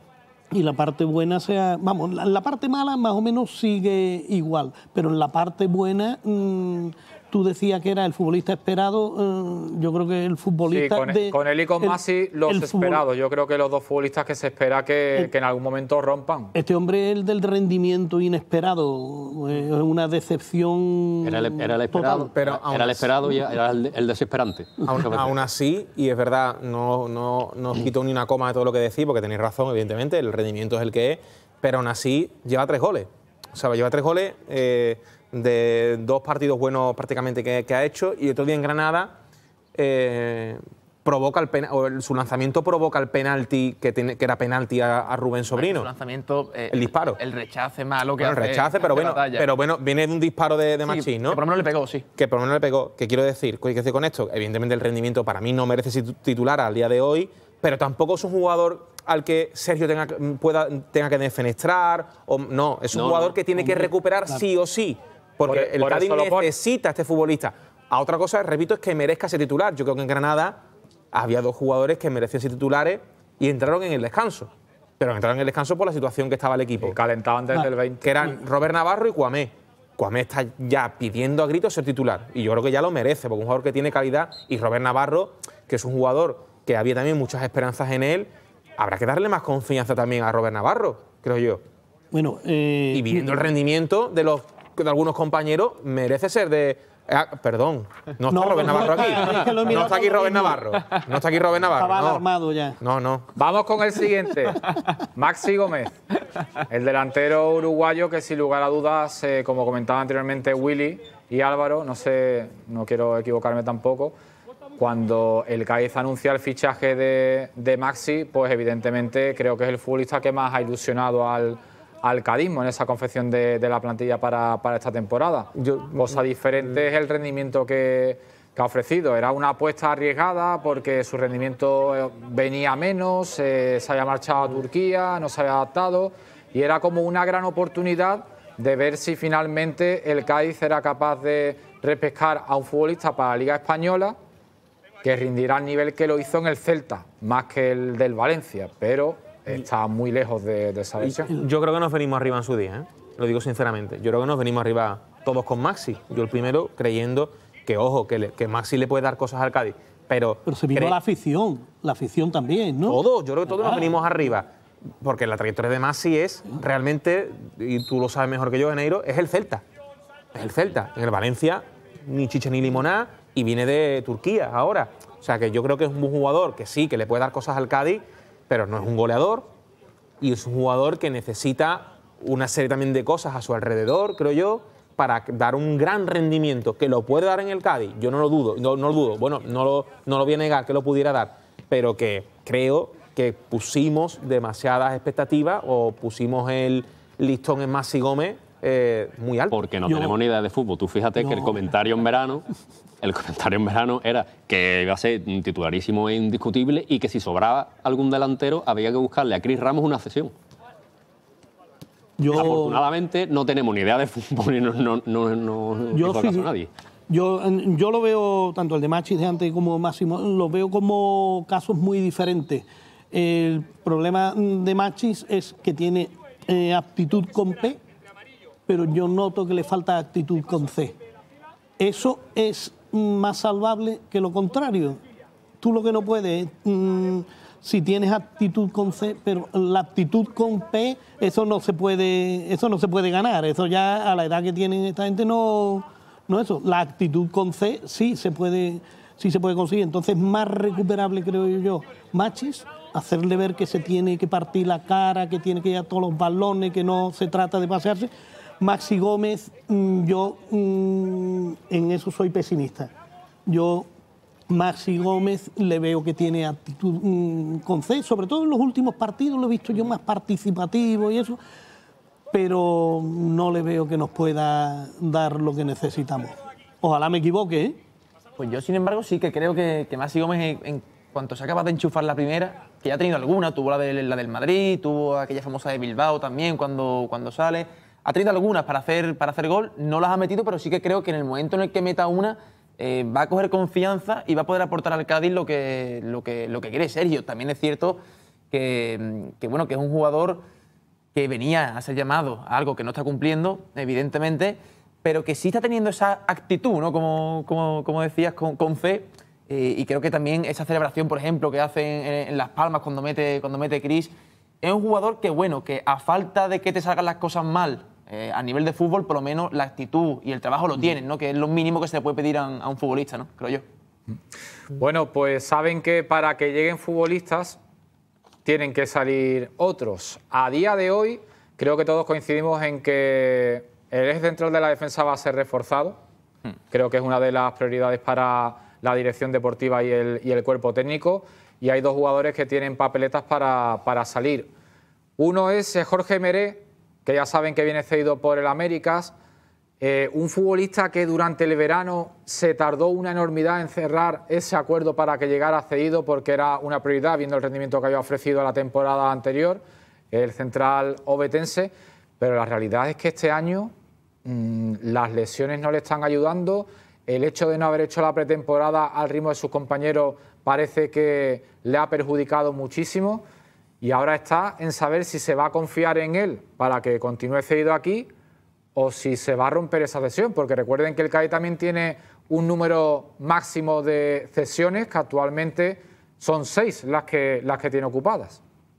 Y la parte buena sea, vamos, la, la parte mala más o menos sigue igual, pero en la parte buena, mm, tú decías que era el futbolista esperado, eh, yo creo que el Sí, futbolista con, de- con él y con el- Masi los futbol- esperados. Yo creo que los dos futbolistas que se espera que, que en algún momento rompan. Este hombre es el del rendimiento inesperado, eh, es una decepción. Era el, era el esperado. Pero era el así- esperado y era el, el desesperante. Aún, aún así, y es verdad, no, no, no os quito ni una coma de todo lo que decís, porque tenéis razón, evidentemente, el rendimiento es el que es, pero aún así lleva tres goles. O sea, lleva tres goles eh, de dos partidos buenos prácticamente que, que ha hecho, y otro día en Granada eh, provoca el pena- o el- su lanzamiento provoca el penalti, que, tiene, que era penalti a, a Rubén Sobrino. Su lanzamiento, eh, El disparo. El rechace malo que Bueno, el hace- rechace, pero bueno, batalla. pero bueno, viene de un disparo de, de Sí, Machín, ¿no? que por lo menos le pegó, sí. que por lo menos le pegó. ¿Qué quiero decir? ¿Qué decir con esto? Evidentemente el rendimiento para mí no merece titular al día de hoy, pero tampoco es un jugador al que Sergio tenga, que- pueda, tenga que defenestrar. O, no, es un No, jugador no, que tiene que recuperar sí o sí, porque Por- el por Cádiz necesita a este futbolista. A otra cosa, repito, es que merezca ser titular. Yo creo que en Granada había dos jugadores que merecían ser titulares y entraron en el descanso. Pero entraron en el descanso por la situación que estaba el equipo. Calentaban desde el 20. Que eran Robert Navarro y Cuamé. Cuamé está ya pidiendo a gritos ser titular. Y yo creo que ya lo merece, porque es un jugador que tiene calidad. Y Robert Navarro, que es un jugador que había también muchas esperanzas en él, habrá que darle más confianza también a Robert Navarro, creo yo. Bueno, eh, Y viendo el rendimiento de, los, de algunos compañeros, merece ser de. Ah, perdón, no está No, Robert Navarro aquí. es que No está aquí Robert. Navarro. No está aquí Robert Navarro. estaba no. alarmado ya. No, no. Vamos con el siguiente. Maxi Gómez, el delantero uruguayo que sin lugar a dudas, eh, como comentaba anteriormente Willy y Álvaro, no sé, no quiero equivocarme tampoco, cuando el Cádiz anuncia el fichaje de, de Maxi, pues evidentemente creo que es el futbolista que más ha ilusionado al, al cadismo en esa confección de, de la plantilla para, para esta temporada. Yo- Cosa diferente es el rendimiento que, que ha ofrecido. Era una apuesta arriesgada porque su rendimiento eh, venía menos, eh, se había marchado a Turquía, no se había adaptado y era como una gran oportunidad de ver si finalmente el Cádiz era capaz de repescar a un futbolista para la Liga Española que rindirá al nivel que lo hizo en el Celta, más que el del Valencia, pero está muy lejos de, de esa versión. Yo creo que nos venimos arriba en su día, ¿eh? lo digo sinceramente. Yo creo que nos venimos arriba todos con Maxi. Yo el primero creyendo que, ojo, que, le- que Maxi le puede dar cosas al Cádiz. Pero, Pero se vino la afición, la afición también, ¿no? Todos, yo creo que todos nos venimos arriba. Porque la trayectoria de Maxi es realmente, y tú lo sabes mejor que yo, Janeiro, es el Celta. Es el Celta. En el Valencia, ni chicha ni limoná, y viene de Turquía ahora. O sea que yo creo que es un buen jugador que sí, que le puede dar cosas al Cádiz, pero no es un goleador. Y es un jugador que necesita una serie también de cosas a su alrededor, creo yo, para dar un gran rendimiento, que lo puede dar en el Cádiz, yo no lo dudo, no, no lo dudo, bueno, no lo, no lo voy a negar que lo pudiera dar, pero que creo que pusimos demasiadas expectativas o pusimos el listón en Maxi Gómez eh, muy alto. Porque no Yo- tenemos ni idea de fútbol. Tú fíjate que el comentario en verano, el comentario en verano era que iba a ser un titularísimo e indiscutible y que si sobraba algún delantero había que buscarle a Cris Ramos una cesión. Yo, Afortunadamente no tenemos ni idea de fútbol y no, no, no, no yo, sí- a nadie. yo, yo lo veo, tanto el de Machis de antes como Máximo, lo veo como casos muy diferentes. El problema de Machis es que tiene eh, aptitud con P, pero yo noto que le falta actitud con C. Eso es más salvable que lo contrario. Tú lo que no puedes, mm, si tienes actitud con C, pero la actitud con P, eso no se puede, eso no se puede ganar. Eso ya a la edad que tienen esta gente no, no eso. La actitud con C sí se puede, sí se puede conseguir. Entonces más recuperable creo yo, Machis, hacerle ver que se tiene que partir la cara, que tiene que ir a todos los balones, que no se trata de pasearse. Maxi Gómez, mm, yo mm, en eso soy pesimista. Yo, Maxi Gómez, le veo que tiene actitud mm, con C, sobre todo en los últimos partidos lo he visto yo más participativo y eso, pero no le veo que nos pueda dar lo que necesitamos. Ojalá me equivoque, ¿eh? Pues yo, sin embargo, sí que creo que, que Maxi Gómez, en, cuanto se acaba de enchufar la primera, que ya ha tenido alguna, tuvo la, la del Madrid, tuvo aquella famosa de Bilbao también cuando, cuando sale, ha tenido algunas para hacer, para hacer gol, no las ha metido, pero sí que creo que en el momento en el que meta una, eh, va a coger confianza y va a poder aportar al Cádiz lo que, lo que, lo que quiere Sergio. También es cierto que, bueno, que es un jugador que venía a ser llamado a algo que no está cumpliendo, evidentemente, pero que sí está teniendo esa actitud, ¿no? Como, como, como decías, con, con fe. eh, y creo que también esa celebración, por ejemplo, que hace en, en Las Palmas cuando mete, cuando mete Chris, es un jugador que, bueno, que a falta de que te salgan las cosas mal eh, a nivel de fútbol, por lo menos la actitud y el trabajo lo tienen, ¿no? Que es lo mínimo que se le puede pedir a, un- a un futbolista, ¿no? Creo yo. Bueno, pues saben que para que lleguen futbolistas tienen que salir otros. A día de hoy creo que todos coincidimos en que el eje central de la defensa va a ser reforzado. Creo que es una de las prioridades para la dirección deportiva y el, y el cuerpo técnico. Y hay dos jugadores que tienen papeletas para, para salir. Uno es Jorge Meré, que ya saben que viene cedido por el Américas. Eh, un futbolista que durante el verano se tardó una enormidad en cerrar ese acuerdo para que llegara cedido porque era una prioridad viendo el rendimiento que había ofrecido la temporada anterior, el central obetense, pero la realidad es que este año mm, las lesiones no le están ayudando, el hecho de no haber hecho la pretemporada al ritmo de sus compañeros parece que le ha perjudicado muchísimo y ahora está en saber si se va a confiar en él para que continúe cedido aquí o si se va a romper esa cesión, porque recuerden que el CAI también tiene un número máximo de cesiones que actualmente son seis las que, las que tiene ocupadas.